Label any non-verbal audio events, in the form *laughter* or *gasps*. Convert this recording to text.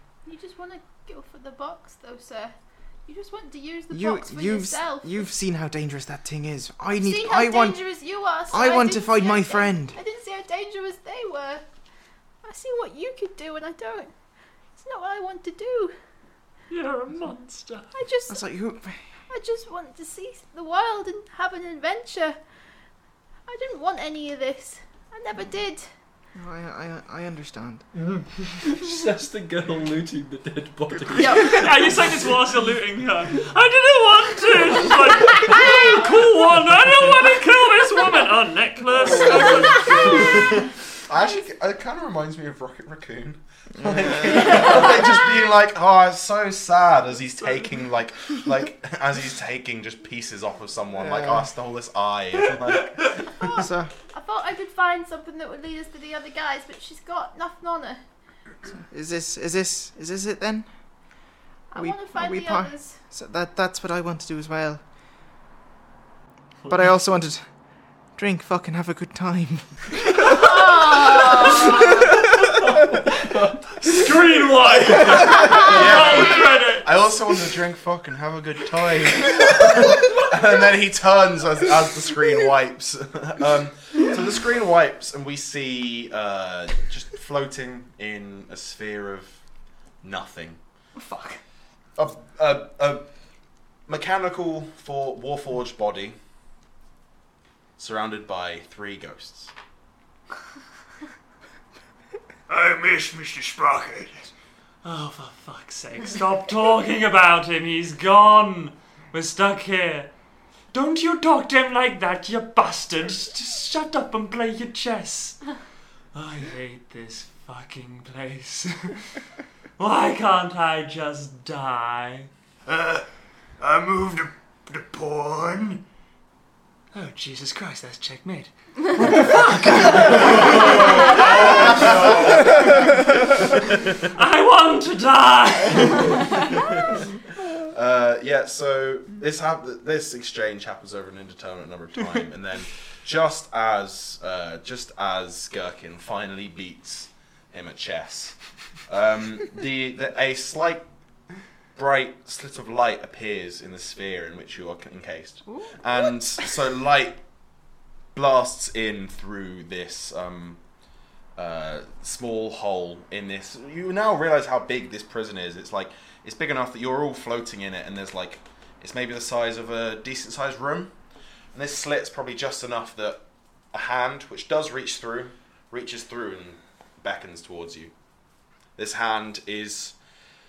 You just want to go for the box, though, sir. You just want to use the you. box for You've. s- yourself. You've seen how dangerous that thing is. I need. See how I want. dangerous you are. sir. I want to didn't find see my how dan- friend. I didn't see how dangerous they were. I see what you could do, and I don't. It's not what I want to do. You're a monster. I just I was like, who? I just want to see the world and have an adventure. I didn't want any of this. I never did. No, I. I. I *gasps* understand. That's the girl looting the dead body. Are you saying this whilst you're looting her? I didn't want to. She's like, oh, cool one. I didn't want to kill this woman. Oh, necklace. I actually, it kind of reminds me of Rocket Raccoon. *laughs* Like, just being like, oh, it's so sad as he's taking like, like *laughs* as he's taking just pieces off of someone. Like, oh, I stole this *laughs* eye. Like, So I thought I could find something that would lead us to the other guys, but she's got nothing on her. is this? Is this? Is this it then? I Are we- want to are find we the par- others. *laughs* So that. That's what I want to do as well. But I also wanted. to Drink, fucking have a good time. Ah! Screen wipe. Roll credit. I also want to drink fuck and have a good time. *laughs* and then he turns as, as the screen wipes. *laughs* um, so the screen wipes, and we see uh, just floating in a sphere of nothing. Fuck. A, a, a mechanical for warforged body surrounded by three ghosts. I miss Mr. Sprocket. Oh, for fuck's sake, stop talking about him. He's gone. We're stuck here. Don't you talk to him like that, you bastard. Just shut up and play your chess. I hate this fucking place. *laughs* Why can't I just die? Uh, I moved to, to pawn. Oh, Jesus Christ, that's checkmate. I want to *laughs* die! Uh, yeah, so this hap- this exchange happens over an indeterminate number of time, and then just as uh, just as Gherkin finally beats him at chess, um, the, the a slight bright slit of light appears in the sphere in which you are encased, and so light blasts in through this um, uh, small hole in this. You now realize how big this prison is. It's like it's big enough that you're all floating in it, and there's like it's maybe the size of a decent sized room, and this slit's probably just enough that a hand, which does reach through, reaches through and beckons towards you. This hand is